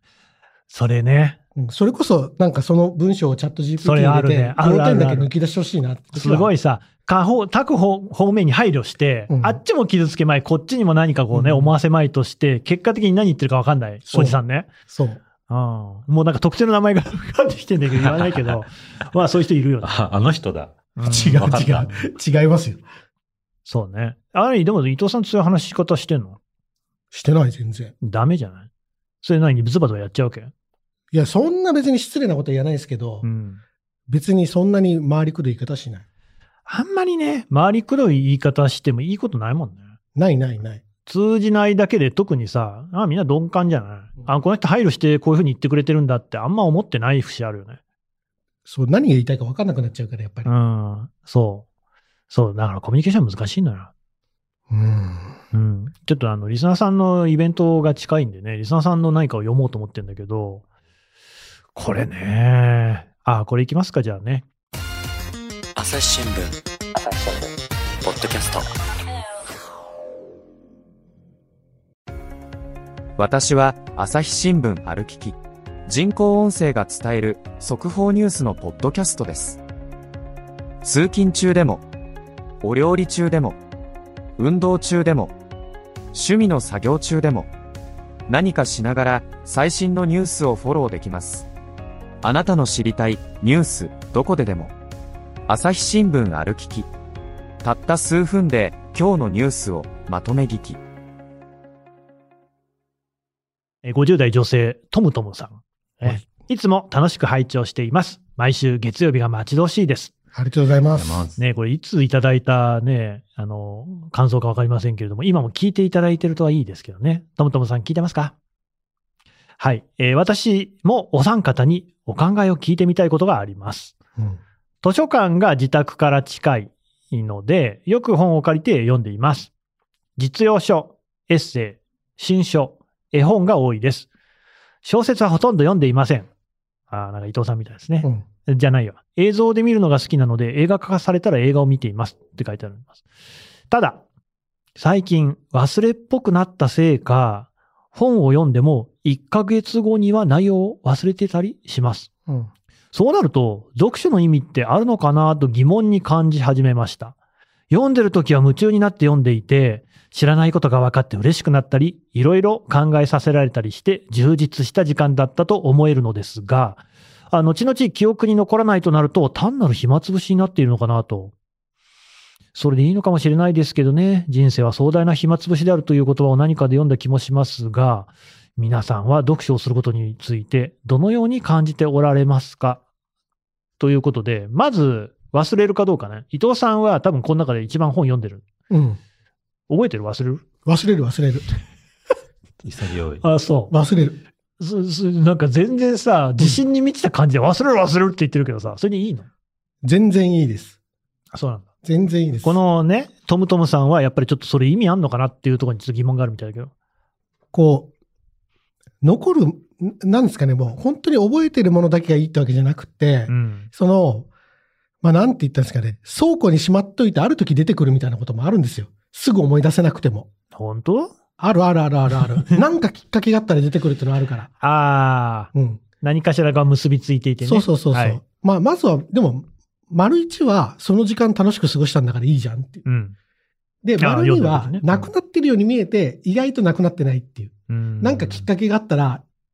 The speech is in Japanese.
それね、うんそれこそなんかその文章をチャット GPT にそれあ入るれて、ねあるあるある要点だけ抜き出してほしいなって時すはごいさ、他方、各方方面に配慮して、うんあっちも傷つけまい、こっちにも何かこうね、うん思わせまいとして、結果的に何言ってるか分かんない、そうおじさんね。そう。うんもうなんか特定の名前が 分かってきてんだけど、言わないけ ど、まあそういう人いるよね。あ、あの人だ。ん違うわかった違う。違いますよ。そうね。あれ、でも伊藤さんとそういう話し方してんのしてない、全然。ダメじゃないそれ何ズバズバやっちゃうわけいや、そんな別に失礼なことは言わないですけど、うん。別にそんなに回りくどい言い方しない。あんまりね、回りくどい言い方してもいいことないもんね。ないないない。通じないだけで特にさ、あみんな鈍感じゃない、うんあこの人配慮してこういうふうに言ってくれてるんだってあんま思ってない節あるよね。そう、何が言いたいか分かんなくなっちゃうから、やっぱりう。ん。そう。そう。だからコミュニケーション難しいのよ。うん。うん。ちょっとあの、リスナーさんのイベントが近いんでね、リスナーさんの何かを読もうと思ってんだけど、これね。あ、これいきますか、じゃあね。朝日新聞ポッドキャスト私は朝日新聞歩きき人工音声が伝える速報ニュースのポッドキャストです通勤中でもお料理中でも運動中でも趣味の作業中でも何かしながら最新のニュースをフォローできますあなたの知りたいニュースどこででも朝日新聞歩ききたった数分で今日のニュースをまとめ聞きえー50代女性、トムトムさん。えーいつも楽しく拝聴しています。毎週月曜日が待ち遠しいです。ありがとうございまあす。まずね、これいついただいたね、あの、感想かわかりませんけれども、今も聞いていただいてるとはいいですけどね。ともともさん聞いてますかはい、えー私もお三方にお考えを聞いてみたいことがあります。うん図書館が自宅から近いので、よく本を借りて読んでいます。実用書、エッセイ、新書、絵本が多いです。小説はほとんど読んでいません。あーなんか伊藤さんみたいですね。うんじゃないよ。映像で見るのが好きなので、映画化されたら映画を見ていますって書いてあります。ただ、最近忘れっぽくなったせいか、本を読んでも1ヶ月後には内容を忘れてたりします。うんそうなると、読書の意味ってあるのかなと疑問に感じ始めました。読んでる時は夢中になって読んでいて、知らないことが分かって嬉しくなったり、いろいろ考えさせられたりして、充実した時間だったと思えるのですが、あ後々記憶に残らないとなると、単なる暇つぶしになっているのかなと。それでいいのかもしれないですけどね、人生は壮大な暇つぶしであるという言葉を何かで読んだ気もしますが、皆さんは読書をすることについて、どのように感じておられますかということで、まず忘れるかどうかね。伊藤さんは多分この中で一番本読んでる。うん。覚えてる忘れる忘れる忘れる。潔い。あ、そ忘れる。うすすなんか全然さ、自信に満ちた感じで忘れる忘れるって言ってるけどさ、それでいいの全然いいです。そうなんだ。全然いいです。このね、トムトムさんはやっぱりちょっとそれ意味あんのかなっていうところにちょっと疑問があるみたいだけど。こう、残る、んなんですかね、もう本当に覚えてるものだけがいいってわけじゃなくて、うん。その、まあなんて言ったんですかね、倉庫にしまっといてある時出てくるみたいなこともあるんですよ。すぐ思い出せなくても。本当あるあるあるあるあ る。なんかきっかけがあったら出てくるってのあるから。ああ、うん。何かしらが結びついていてね。そうそうそうそう。はいまあまずは、でも、丸一はその時間楽しく過ごしたんだからいいじゃんっていう。うん。で、ああ丸二読んだは時ね、うんなくなってるように見えて、意外となくなってないっていう。うん。なんかきっかけがあったら、